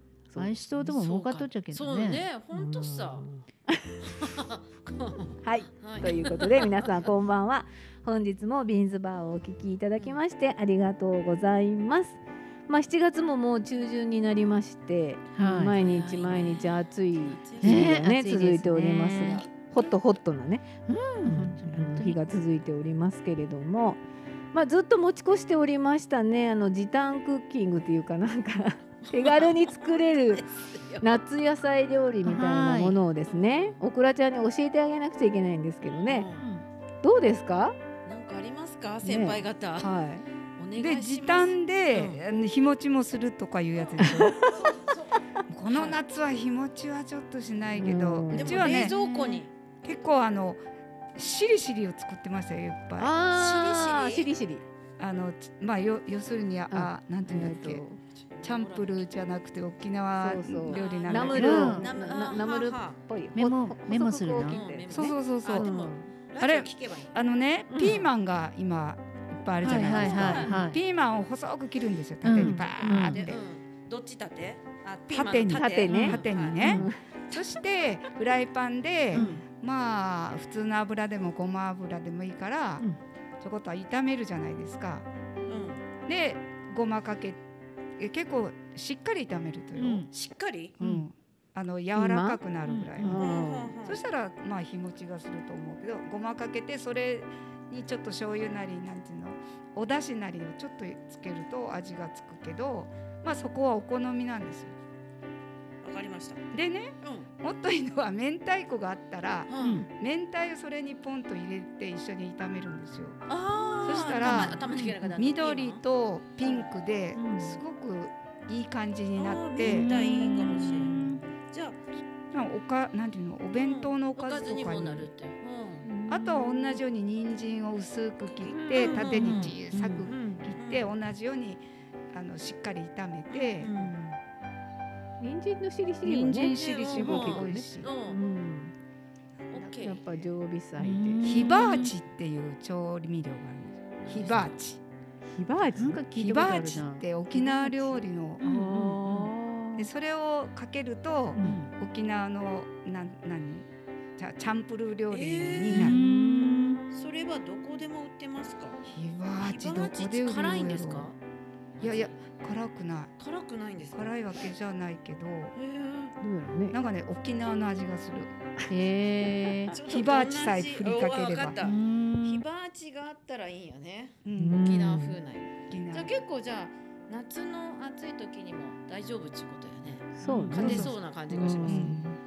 そう愛しとでも儲かっとっちゃうけそどうねね、本当さう。んははい。 ということで皆さんこんばんは本日もビーンズバーをお聞きいただきましてありがとうございますまあ7月ももう中旬になりまして、はい毎日毎日暑いね日々がねね暑いですね続いておりますがホットホットなねうん本当あのに日が続いておりますけれどもまあずっと持ち越しておりましたねあの時短クッキングというかな んか手軽に作れる夏野菜料理みたいなものをですねオクラちゃんに教えてあげなくちゃいけないんですけどね。どうですか？なんかありますか、先輩方。おは願いします。で時短で、あの日持ちもするとかいうやつでし ょこの夏は日持ちはちょっとしないけど、ううんでちもは冷ね蔵庫に。結構あのしりしりを作ってましたよいっぱいい。ああしりしり。のちまあよ要するにあ、あなんていうんだっけ、えっチャンプルーじゃなくて沖縄そうそう料理なとんナだムけルどをナナムナムルっぽい。メモほほメモするの細くこう切ってそうそうそうそあうでもあれラジオ聞けばいい。あのね、うんピーマンが今いっぱいあるじゃないですか、はいはいはいはいピーマンを細く切るんですよ縦にバーって、で、うん、どっち立て。あ縦に縦ね縦にうね、んそしてフライパンで、うんまあ普通の油でもごま油でもいいから、うんちょこっと炒めるじゃないですかうんでごまかけえ結構しっかり炒めるとよ、うんしっかり。あの柔らかくなるぐらい、うんうんそしたらまあ日持ちがすると思うけどごまかけてそれにちょっと醤油なりなんていうのお出汁なりをちょっとつけると味がつくけどまあそこはお好みなんですよ。わかりました。でねうもっといいのは明太子があったらん。うん。明太をそれにポンと入れて一緒に炒めるんですよ。ああ。そしたら頭できなくなった緑とピンクでうんすごくいい感じいいにのなっあーみてん、ないいかもしれないじゃあまあおかなんていうのお弁当のおかおかずずとにかもなにるっていうあとは同じように人参を薄く切ってうん縦に小さうくん切って同じようにあのしっかり炒めてうん人参のしりしりも人参ね、しりしりも結構美味しい。ううんん、オッケやっーぱ常備菜で、うんヒバーチっていう調味料があるんですヒバーチヒバーチなんか聞ヒいたことバあーるチなっ。て沖縄料理のうんうんでそれをかけるとうん沖縄のなん何チャチャンプルー料理にうなる、んそれはどこでも売ってますかヒバーチヒどバこーチっでて売るのやろ辛いんですかいやいや辛くな辛くないんでいすか辛いわけじゃないけどへーどうやろうねな。んかね沖縄の味がするへえ。ちょっとヒバーチさえ振りかければ同じおわかったうヒんバーチがあったらいいよね。うん沖縄風な。沖縄じゃあ結構じゃあ夏の暑い時にも大丈夫っていうことやね。そうね。勝てそうな感じがします。ううんん